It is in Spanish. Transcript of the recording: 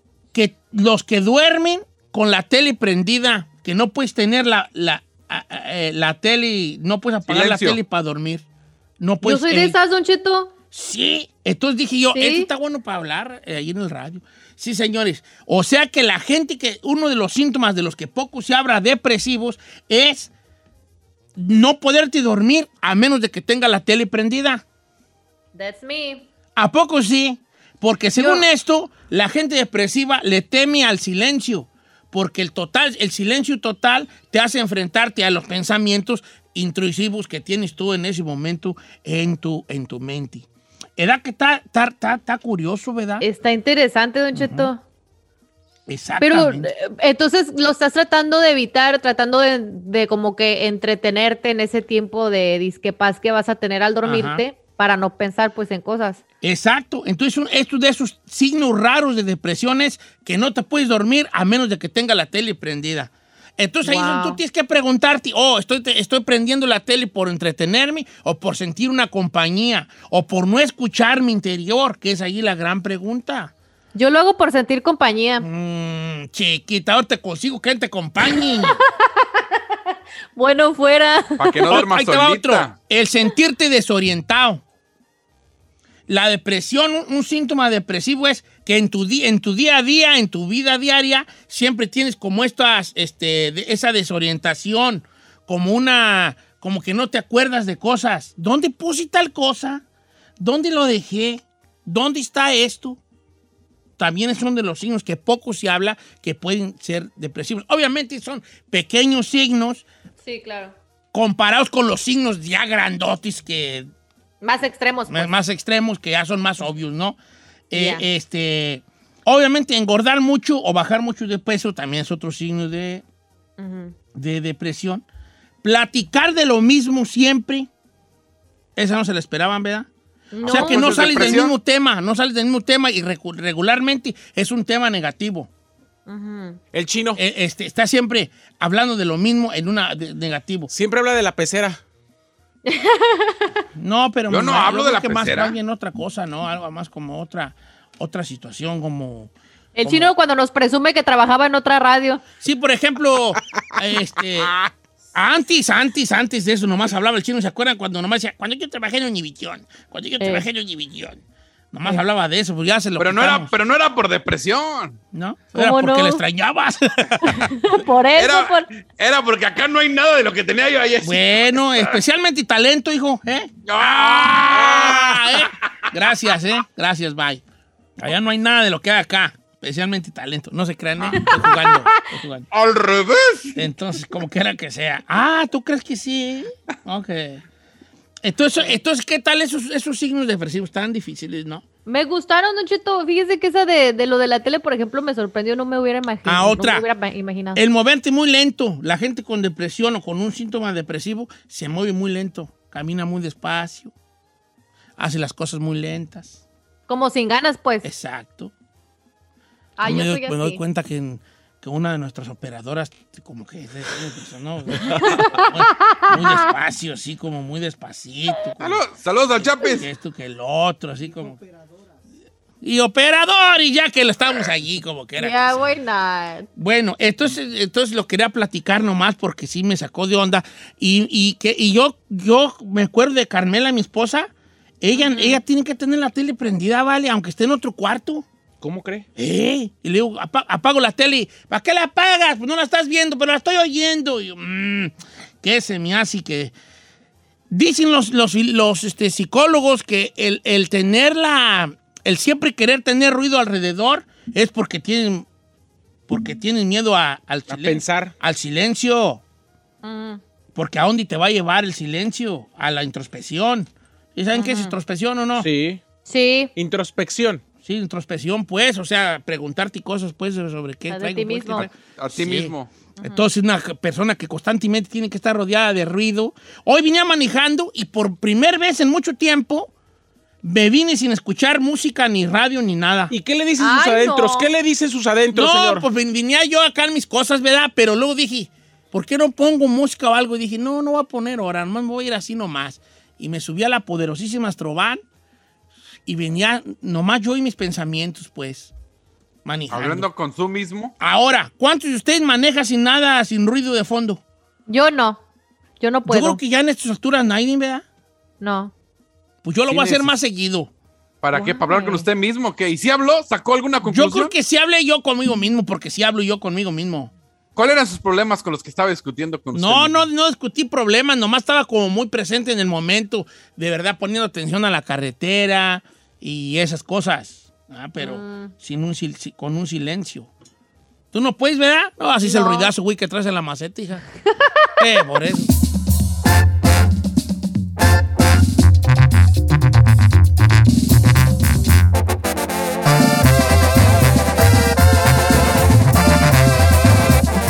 Que los que duermen con la tele prendida, que no puedes tener la, la, a- a- eh, la tele, no puedes apagar Silencio. la tele para dormir. No puedes Yo soy de eh, esas, Don Cheto. Sí, entonces dije yo, Sí. esto está bueno para hablar eh, ahí en el radio. Sí, señores. O sea que la gente que uno de los síntomas de los que poco se habla depresivos es no poderte dormir a menos de que tenga la tele prendida. That's me. ¿A poco sí? Porque según Yo- esto, la gente depresiva le teme al silencio, porque el total, el silencio total te hace enfrentarte a los pensamientos intrusivos que tienes tú en ese momento en tu, en tu mente. Edad que está, está, está- está curioso, ¿verdad? Está interesante, Don Cheto. Pero Exactamente. eh, entonces lo estás tratando de evitar, tratando de, de como que entretenerte en ese tiempo de disque paz que vas a tener al dormirte para no pensar pues en cosas. Exacto. Entonces, un- esto de esos signos raros de depresiones que no te puedes dormir a menos de que tenga la tele prendida. Entonces, ahí es donde Wow. tú tienes que preguntarte, oh, estoy, te- estoy prendiendo la tele por entretenerme o por sentir una compañía o por no escuchar mi interior, que es ahí la gran pregunta. Yo lo hago por sentir compañía. Mm, chiquita, ahora te consigo que te acompañe. Bueno, fuera. Para que no duermas Ahí te va solita. otro. El sentirte desorientado. La depresión, un, un síntoma depresivo es que en tu, di- en tu día a día, en tu vida diaria, siempre tienes como estas, este, de- esa desorientación, como una, como que no te acuerdas de cosas. ¿Dónde puse tal cosa? ¿Dónde lo dejé? ¿Dónde está esto? También son de los signos que poco se habla que pueden ser depresivos. Obviamente son pequeños signos Sí, claro. comparados con los signos ya grandotes que Más extremos. más, pues. más extremos que ya son más obvios, ¿no? Eh, Ya. Este, obviamente engordar mucho o bajar mucho de peso también es otro signo de, Ujú. de depresión. Platicar de lo mismo siempre, esa no se la esperaban, ¿verdad? No. O sea que Pues no es sales del depresión. mismo tema, no sales del mismo tema y recu- regularmente es un tema negativo. Ujú. El chino Eh, este, está siempre hablando de lo mismo en una de- negativo. siempre habla de la pecera. No, pero Yo no hablo de creo la que más, pecera. más bien otra cosa, ¿no? Algo más como otra otra situación como El ¿Cómo? chino cuando nos presume que trabajaba en otra radio. Sí, por ejemplo, este antes, antes, antes de eso nomás hablaba el chino, ¿se acuerdan cuando nomás decía, cuando yo trabajé en Univision, cuando yo Eh. trabajé en Univision? Nomás hablaba de eso, pues ya se lo Pero no, era, quitamos, pero no era por depresión. ¿no? ¿Cómo Era porque no? le extrañabas. por eso, Era, por... era porque acá no hay nada de lo que tenía yo ayer. bueno, especialmente talento, hijo, ¿eh? ¡Ah! Ah, ¿eh? Gracias, ¿eh? Gracias, bye. Allá no hay nada de lo que hay acá. Especialmente talento. No se crean, ¿eh? Estoy jugando. Estoy jugando. Al revés. Entonces, como quiera que sea. Ah, ¿tú crees que sí? Ok. Entonces, entonces ¿qué tal esos, esos signos depresivos tan difíciles, no? Me gustaron, Don Cheto. Fíjese que esa de, de lo de la tele, por ejemplo, me sorprendió. No me hubiera imaginado. Ah, otra. No me hubiera ma- imaginado. El moverte muy lento. La gente con depresión o con un síntoma depresivo se mueve muy lento. Camina muy despacio. Hace las cosas muy lentas. Como sin ganas, pues. Exacto. ah, me, yo doy- soy me doy así. cuenta que, en- que una de nuestras operadoras, como que es de- es de- ¿no? muy, despacio, así como muy despacito. como- Salud- saludos al que Chapis. esto, que el otro, así como. Y operador, y ya que lo estamos allí, como que era. Ya, que sí. buena. Bueno, entonces, entonces lo quería platicar nomás porque sí me sacó de onda. Y, y que, y yo, yo me acuerdo de Carmela, mi esposa. Ella, ella tiene que tener la tele prendida, ¿vale? Aunque esté en otro cuarto. ¿Cómo cree? ¿Eh? Y le digo, "Apa- apago la tele. ¿Para qué la apagas? Pues no la estás viendo, pero la estoy oyendo. Y yo, "Mm, ¿Qué se me hace que...? Dicen los, los, los, este, psicólogos que el, el tener la... El siempre querer tener ruido alrededor es porque tienen... Porque tienen miedo a- al, A silen- pensar. al silencio. Mm. Porque a dónde te va a llevar el silencio. A la introspección. ¿Y saben qué es introspección o no? Sí. Sí. Introspección. Sí, introspección, pues, o sea, preguntarte cosas, pues, sobre qué La de traigo, ti pues, mismo. qué traigo. A ti Sí. mismo. Entonces, una persona que constantemente tiene que estar rodeada de ruido. Hoy venía manejando y por primera vez en mucho tiempo me vine sin escuchar música, ni radio, ni nada. ¿Y qué le dicen sus Ay, adentros? no. ¿Qué le dicen sus adentros, no, señor? pues vin- venía yo acá en mis cosas, ¿verdad? Pero luego dije, ¿por qué no pongo música o algo? Y dije, no, no voy a poner ahora, nomás me voy a ir así nomás. Y me subí a la poderosísima Astrovan y venía nomás yo y mis pensamientos, pues, manejando. Hablando con su mismo. Ahora, ¿cuántos de ustedes manejan sin nada, sin ruido de fondo? Yo no. Yo no Yo creo puedo. que ya en estas alturas nadie, ¿verdad? No. Pues yo lo Sí, voy a hacer neces- más seguido. ¿Para qué? ¿Para hablar con usted mismo? ¿Qué? ¿Y si habló? ¿Sacó alguna conclusión? Yo creo que si hablé yo conmigo mismo, porque si hablo yo conmigo mismo. ¿Cuáles eran sus problemas con los que estaba discutiendo con usted? No, mismo? no, no discutí problemas, nomás estaba como muy presente en el momento, de verdad poniendo atención a la carretera y esas cosas. Ah, pero sin un, sil- si- con un silencio. Tú no puedes, ¿verdad? No, así es el No. ruidazo, güey, que traes en la maceta, hija. Eh, por eso.